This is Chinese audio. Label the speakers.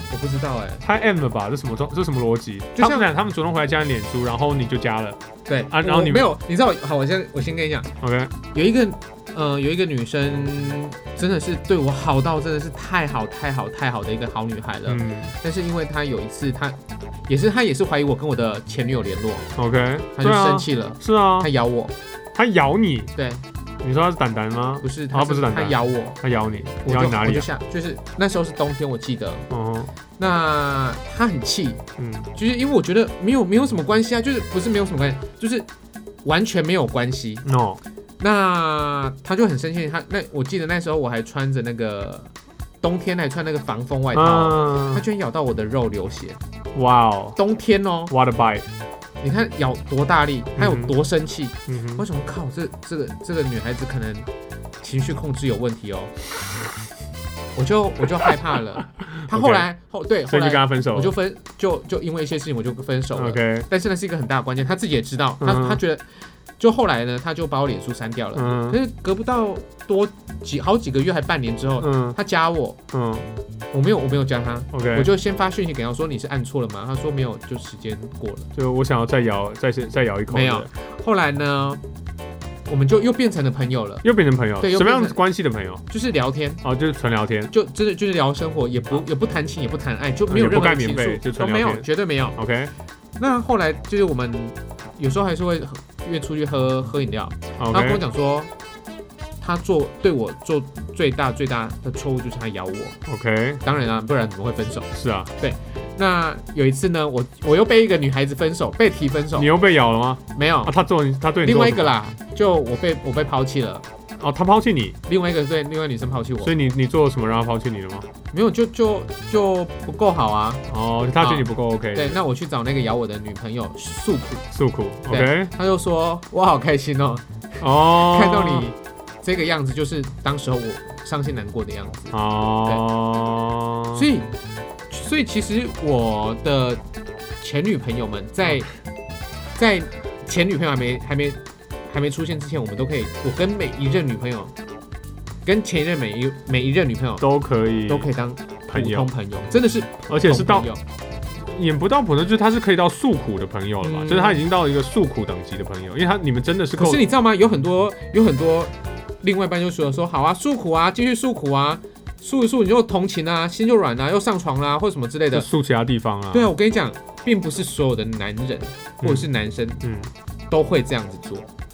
Speaker 1: 我不知道哎、
Speaker 2: 太 M 了吧，这什么状，这什么逻辑？
Speaker 1: 就像
Speaker 2: 他们啊俩他们主动回来加你脸书，然后你就加了
Speaker 1: 对
Speaker 2: 啊然后
Speaker 1: 我
Speaker 2: 你们
Speaker 1: 没有，你知道我，好，我先我先跟你讲，
Speaker 2: ，OK，
Speaker 1: 有一个，呃，有一个女生真的是对我好到真的是太好太好太好的一个好女孩了。
Speaker 2: 嗯
Speaker 1: 但是因为她有一次，她也是她也是怀疑我跟我的前女友联络，
Speaker 2: ，OK，
Speaker 1: 她就
Speaker 2: 对啊
Speaker 1: 生，气了，
Speaker 2: 是啊
Speaker 1: 她，咬我，
Speaker 2: 他咬你，
Speaker 1: 对，
Speaker 2: 你说他是蛋蛋吗？
Speaker 1: 不是，
Speaker 2: 啊不是
Speaker 1: 她
Speaker 2: 胆大
Speaker 1: 她咬我，
Speaker 2: 他咬你，
Speaker 1: 我
Speaker 2: 咬
Speaker 1: 就
Speaker 2: 你哪
Speaker 1: 我
Speaker 2: 里
Speaker 1: 就
Speaker 2: 啊？
Speaker 1: 想就是那时候是冬天，我记得，
Speaker 2: 哦，
Speaker 1: 那她很气，
Speaker 2: 嗯，
Speaker 1: 就是因为我觉得没有没有什么关系啊，就是不是没有什么关系，就是完全没有关系。
Speaker 2: 哦，
Speaker 1: 那他就很生气，他那我记得那时候我还穿着那个冬天还穿那个防风外套，他
Speaker 2: 嗯，
Speaker 1: 居然咬到我的肉流血。
Speaker 2: 哇哦
Speaker 1: 冬天哦，
Speaker 2: ，what a bite，
Speaker 1: 你看咬多大力，他有
Speaker 2: 嗯哼
Speaker 1: 多生气。
Speaker 2: 嗯哼
Speaker 1: 我。想靠，这这个这个女孩子可能情绪控制有问 题哦，我就我就害怕了。他
Speaker 2: OK
Speaker 1: 后来后对
Speaker 2: 所
Speaker 1: 后
Speaker 2: 以你就跟他
Speaker 1: 来
Speaker 2: 分手了，
Speaker 1: 我就分就就因为一些事情我就分手了。
Speaker 2: OK，
Speaker 1: 但是那是一个很大的关键，他自己也知道，他、
Speaker 2: 嗯
Speaker 1: 他觉得，就后来呢，他就把我脸书删掉了。
Speaker 2: 嗯
Speaker 1: 可是隔不到多几好几个月，还半年之后，
Speaker 2: 嗯
Speaker 1: 他加我，
Speaker 2: 嗯
Speaker 1: 我没有我没有加他，
Speaker 2: ，OK，
Speaker 1: 我就先发讯息给他说你是按错了吗？他说没有，就时间过了。
Speaker 2: 就我想要再咬，再再咬一口，
Speaker 1: 没有，后来呢，我们就又变成了朋友了，
Speaker 2: 又变成朋友，
Speaker 1: 对又
Speaker 2: 什么样
Speaker 1: 变
Speaker 2: 子
Speaker 1: 成
Speaker 2: 关系的朋友？
Speaker 1: 就是聊天。
Speaker 2: 哦，就是纯聊天
Speaker 1: 就真的就是聊生活，也不也不谈情，也不谈爱，就没
Speaker 2: 也
Speaker 1: 有
Speaker 2: 不
Speaker 1: 任何
Speaker 2: 盖
Speaker 1: 的
Speaker 2: 棉
Speaker 1: 情
Speaker 2: 被就
Speaker 1: 愫，都
Speaker 2: 纯
Speaker 1: 没
Speaker 2: 聊
Speaker 1: 有，
Speaker 2: 天
Speaker 1: 绝对没有。
Speaker 2: ，OK
Speaker 1: 那后来就是我们有时候还是会约出去喝喝饮料，他跟我
Speaker 2: OK，
Speaker 1: 讲说，他做对我做最大最大的错误就是他咬我。
Speaker 2: OK，
Speaker 1: 当然啦、不然怎么会分手？
Speaker 2: 是啊，
Speaker 1: 那有一次呢，我我又被一个女孩子分手，被提分手
Speaker 2: 你，又被咬了吗？
Speaker 1: 没有
Speaker 2: 啊，。他做你，他对你
Speaker 1: 另
Speaker 2: 做
Speaker 1: 外
Speaker 2: 了什
Speaker 1: 一个
Speaker 2: 么，
Speaker 1: 啦，就我被我被抛弃了，
Speaker 2: 哦，他抛弃你，
Speaker 1: 另外一个对另外女生抛弃我
Speaker 2: 所，以你你做了什么让他抛弃你了吗？
Speaker 1: 没有就就就不够好啊。
Speaker 2: 哦，他觉得你不够 OK，
Speaker 1: 对，，那我去找那个咬我的女朋友诉苦，
Speaker 2: 诉苦
Speaker 1: 对
Speaker 2: ，OK，
Speaker 1: 她就说我好开心哦，
Speaker 2: 哦，
Speaker 1: 看到你这个样子就是当时候我伤心难过的样子。
Speaker 2: 哦，
Speaker 1: 所以，所以其实我的前女朋友们在在前女朋友还没还没还没出现之前，我们都可以，我跟每一任女朋友，跟前一任每一每一任女朋友
Speaker 2: 都可以，
Speaker 1: 都可以当普
Speaker 2: 朋友
Speaker 1: 通，朋友，真的是
Speaker 2: 而且是
Speaker 1: 普通
Speaker 2: 到
Speaker 1: 朋友
Speaker 2: 演不到普通，就是他是可以到诉苦的朋友了嘛，
Speaker 1: 嗯
Speaker 2: 就是他已经到一个诉苦等级的朋友，因为他你们真的是
Speaker 1: 可
Speaker 2: 够
Speaker 1: 是你知道吗？有很多有很多另外一半就说说好啊，诉苦啊，继续诉苦啊，诉一诉你就同情啊，心就软啊，又上床啦、或者什么之类
Speaker 2: 就
Speaker 1: 的。
Speaker 2: 诉其他地方啊，
Speaker 1: 对啊，我跟你讲，并不是所有的男人或者是男生
Speaker 2: 嗯，
Speaker 1: 都会这样子做。